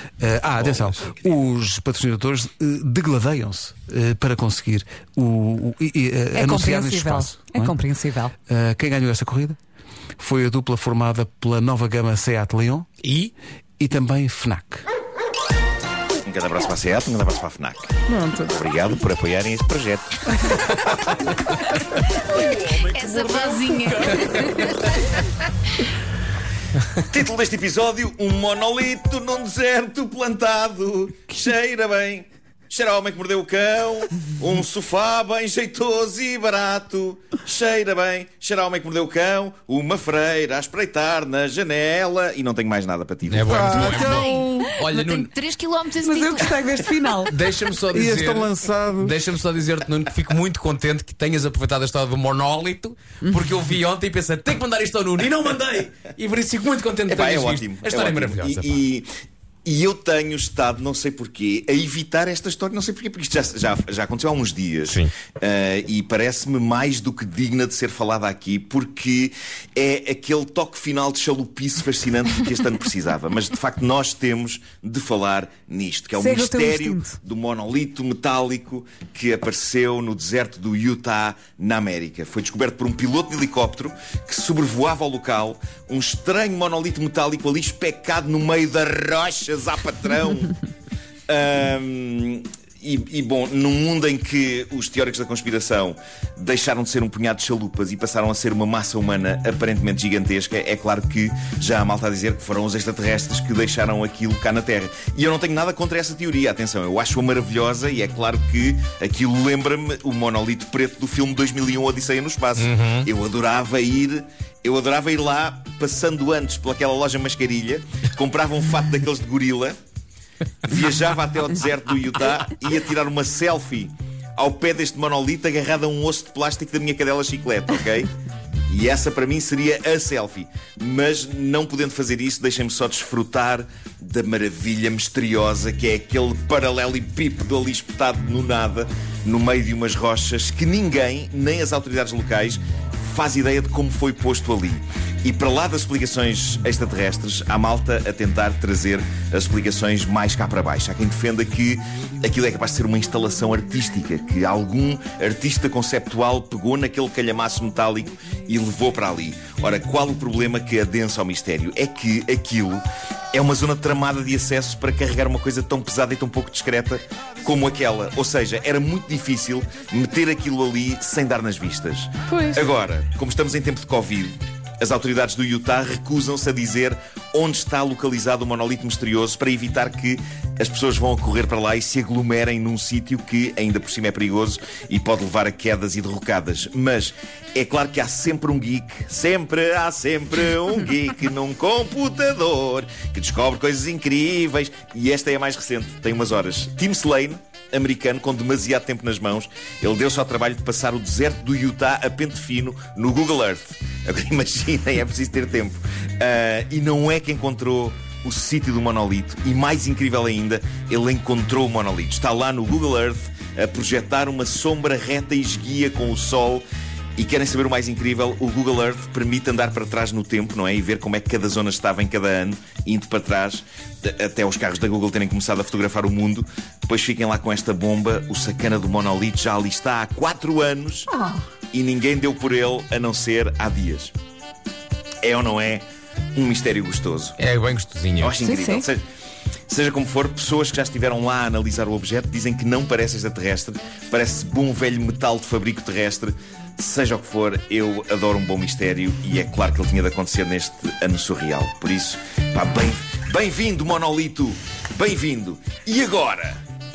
Eh, ah, atenção, os patrocinadores eh, degladeiam-se eh, para conseguir o, o, eh, É anunciar neste espaço. É não compreensível. Uh, quem ganhou essa corrida foi a dupla formada pela nova gama Seat Leon E e também Fnac. Um grande abraço para a SEAT, um grande abraço para a FNAC. Pronto. Obrigado por apoiarem este projeto. Essa vozinha. Título deste episódio: Um monolito num deserto plantado. Cheira bem. Cheira ao homem que mordeu o cão. Um sofá bem jeitoso e barato. Cheira bem. Cheira ao homem que mordeu o cão. Uma freira a espreitar na janela. E não tenho mais nada para ti. é bom, é muito bom, é. Tem, Olha, Nuno, 3 km esse Mas eu gostei deste final. deixa-me só dizer. este lançado. Deixa-me só dizer-te, Nuno, que fico muito contente que tenhas aproveitado a história do monólito, porque eu vi ontem e pensei, tenho que mandar isto ao Nuno, e não mandei! E por isso fico muito contente de Epá, é visto. ótimo. A história é, ótimo. maravilhosa. E, e- eu tenho estado, não sei porquê, a evitar esta história. Não sei porquê, porque isto já, já, já aconteceu há uns dias. Sim. Ah, e parece-me mais do que digna de ser falada aqui, porque é aquele toque final de chalupice fascinante que este ano precisava. Mas de facto, nós temos de falar nisto, que é o Segue o mistério instinto. do monolito metálico que apareceu no deserto do Utah, na América. Foi descoberto por um piloto de helicóptero que sobrevoava ao local, um estranho monolito metálico ali especado no meio das rochas a patrão. E, e, bom, num mundo em que os teóricos da conspiração deixaram de ser um punhado de chalupas e passaram a ser uma massa humana aparentemente gigantesca, é claro que já há malta a dizer que foram os extraterrestres que deixaram aquilo cá na Terra. E eu não tenho nada contra essa teoria, atenção, eu acho-a maravilhosa e é claro que aquilo lembra-me o monolito preto do filme 2001 Odisseia no Espaço. Eu adorava ir. Eu adorava ir lá, passando antes pelaquela loja mascarilha, comprava um fato daqueles de gorila viajava até ao deserto do Utah e ia tirar uma selfie ao pé deste monolito agarrado a um osso de plástico da minha cadela chiclete, ok? E essa para mim seria a selfie. Mas não podendo fazer isso, deixem-me só desfrutar da maravilha misteriosa que é aquele paralelepípedo ali espetado no nada, no meio de umas rochas, que ninguém, nem as autoridades locais, faz ideia de como foi posto ali. E para lá das explicações extraterrestres, há malta a tentar trazer as explicações mais cá para baixo. Há quem defenda que aquilo é capaz de ser uma instalação artística, que algum artista conceptual pegou naquele calhamaço metálico e levou para ali. Ora, qual o problema que adensa ao mistério? É que aquilo é uma zona tramada de acesso para carregar uma coisa tão pesada e tão pouco discreta como aquela. Ou seja, era muito difícil meter aquilo ali sem dar nas vistas. Pois. Agora, como estamos em tempo de Covid, as autoridades do Utah recusam-se a dizer onde está localizado o monolito misterioso para evitar que as pessoas vão correr para lá e se aglomerem num sítio que ainda por cima é perigoso e pode levar a quedas e derrocadas. Mas é claro que há sempre um geek, sempre há sempre um geek num computador que descobre coisas incríveis. E esta é a mais recente, tem umas horas. Tim Slane americano com demasiado tempo nas mãos. Ele deu-se ao trabalho de passar o deserto do Utah a pente fino no Google Earth. Agora imaginem, é preciso ter tempo. Ah, e não é que encontrou o sítio do monolito. E mais incrível ainda, ele encontrou o monolito. Está lá no Google Earth a projetar uma sombra reta e esguia com o sol. E querem saber o mais incrível? O Google Earth permite andar para trás no tempo, não é? E ver como é que cada zona estava em cada ano, indo para trás, até os carros da Google terem começado a fotografar o mundo. Depois fiquem lá com esta bomba. O sacana do monolito já ali está há 4 anos e ninguém deu por ele a não ser há dias. É ou não é um mistério gostoso? É bem gostosinho. Eu acho Sim, incrível. sim. Seja, seja como for, pessoas que já estiveram lá a analisar o objeto dizem que não parece extraterrestre, parece bom velho metal de fabrico terrestre. Seja o que for, eu adoro um bom mistério e é claro que ele tinha de acontecer neste ano surreal. Por isso, pá, bem- bem-vindo, monolito! Bem-vindo! E agora?